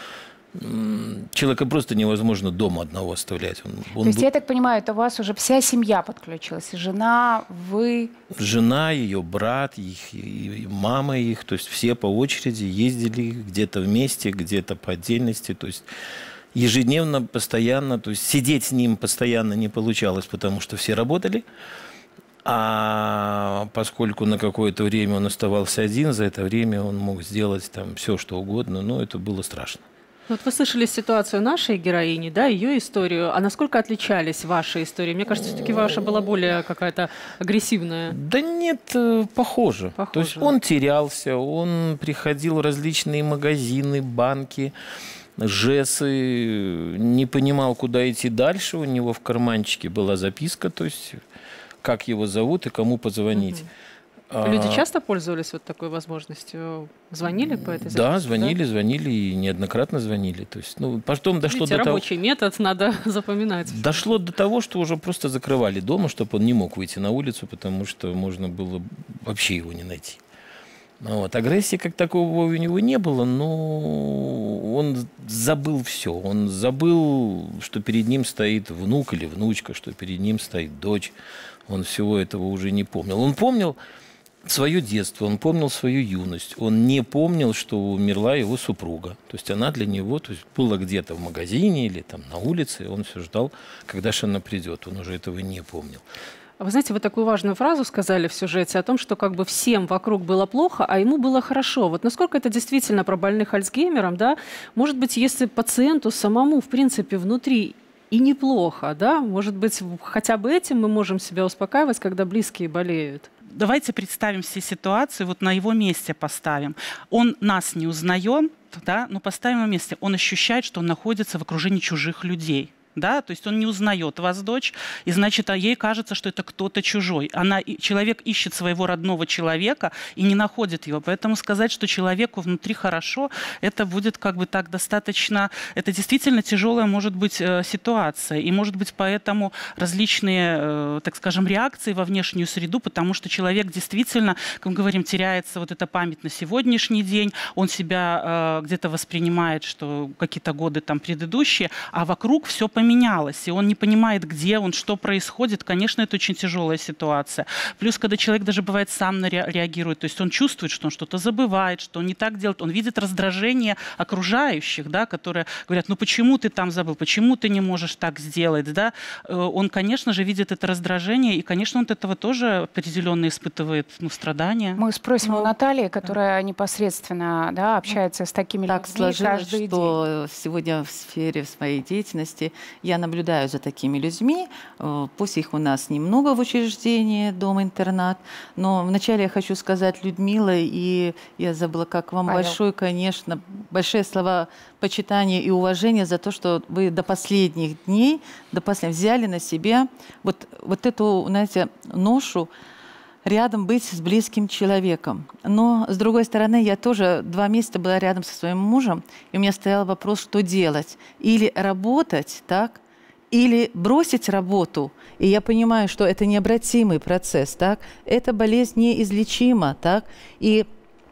человека просто невозможно дома одного оставлять. Он, он То есть, был... я так понимаю, это у вас уже вся семья подключилась? Жена, вы? Жена, ее брат, их, и мама их. То есть все по очереди ездили где-то вместе, где-то по отдельности. То есть ежедневно, постоянно. То есть сидеть с ним постоянно не получалось, потому что все работали. А поскольку на какое-то время он оставался один, за это время он мог сделать там все, что угодно, но это было страшно. Вот вы слышали ситуацию нашей героини, да, ее историю. А насколько отличались ваши истории? Мне кажется, все-таки ваша была более какая-то агрессивная. Да нет, э, похоже. похоже. То есть он терялся, он приходил в различные магазины, банки, ЖЭСы, не понимал, куда идти дальше. У него в карманчике была записка, то есть как его зовут и кому позвонить. Угу. Люди а, часто пользовались вот такой возможностью? Звонили по этой записи? Да, звонили, да? звонили и неоднократно звонили. То есть, ну, потом дошло Видите, до рабочий того... метод, надо запоминать. Дошло до того, что уже просто закрывали дома, чтобы он не мог выйти на улицу, потому что можно было вообще его не найти. Вот. Агрессии как такого у него не было, но он забыл все. Он забыл, что перед ним стоит внук или внучка, что перед ним стоит дочь. Он всего этого уже не помнил. Он помнил, свое детство, он помнил свою юность, он не помнил, что умерла его супруга. То есть она для него то есть была где-то в магазине или там на улице, он все ждал, когда же она придет. Он уже этого не помнил. А вы знаете, вы такую важную фразу сказали в сюжете о том, что как бы всем вокруг было плохо, а ему было хорошо. Вот насколько это действительно про больных Альцгеймером, да? Может быть, если пациенту самому, в принципе, внутри и неплохо, да? Может быть, хотя бы этим мы можем себя успокаивать, когда близкие болеют? Давайте представим все ситуации, вот на его месте поставим. Он нас не узнает, да, но поставим его месте. Он ощущает, что он находится в окружении чужих людей да, то есть он не узнает вас, дочь, и значит, а ей кажется, что это кто-то чужой. Она, человек ищет своего родного человека и не находит его, поэтому сказать, что человеку внутри хорошо, это будет как бы так достаточно, это действительно тяжелая может быть э, ситуация, и может быть поэтому различные, э, так скажем, реакции во внешнюю среду, потому что человек действительно, как мы говорим, теряется вот эта память на сегодняшний день, он себя э, где-то воспринимает, что какие-то годы там предыдущие, а вокруг все поменялось поменялось, и он не понимает, где он, что происходит, конечно, это очень тяжелая ситуация. Плюс, когда человек даже бывает сам реагирует, то есть он чувствует, что он что-то забывает, что он не так делает, он видит раздражение окружающих, да, которые говорят, ну почему ты там забыл, почему ты не можешь так сделать, да, э, он, конечно же, видит это раздражение, и, конечно, он от этого тоже определенно испытывает ну, страдания. Мы спросим ну, у Натальи, которая да. непосредственно да, общается с такими так людьми сложилось, каждый что день. сегодня в сфере в своей деятельности Я наблюдаю за такими людьми. Э, пусть их у нас немного в учреждении, дом-интернат, но вначале я хочу сказать, Людмила, и я забыла, как вам Павел. большое, конечно, большие слова почитания и уважения за то, что вы до последних дней, до последних взяли на себя вот, вот эту, знаете, ношу, рядом быть с близким человеком. Но, с другой стороны, я тоже два месяца была рядом со своим мужем, и у меня стоял вопрос, что делать. Или работать, так, или бросить работу. И я понимаю, что это необратимый процесс, так, эта болезнь неизлечима, так, и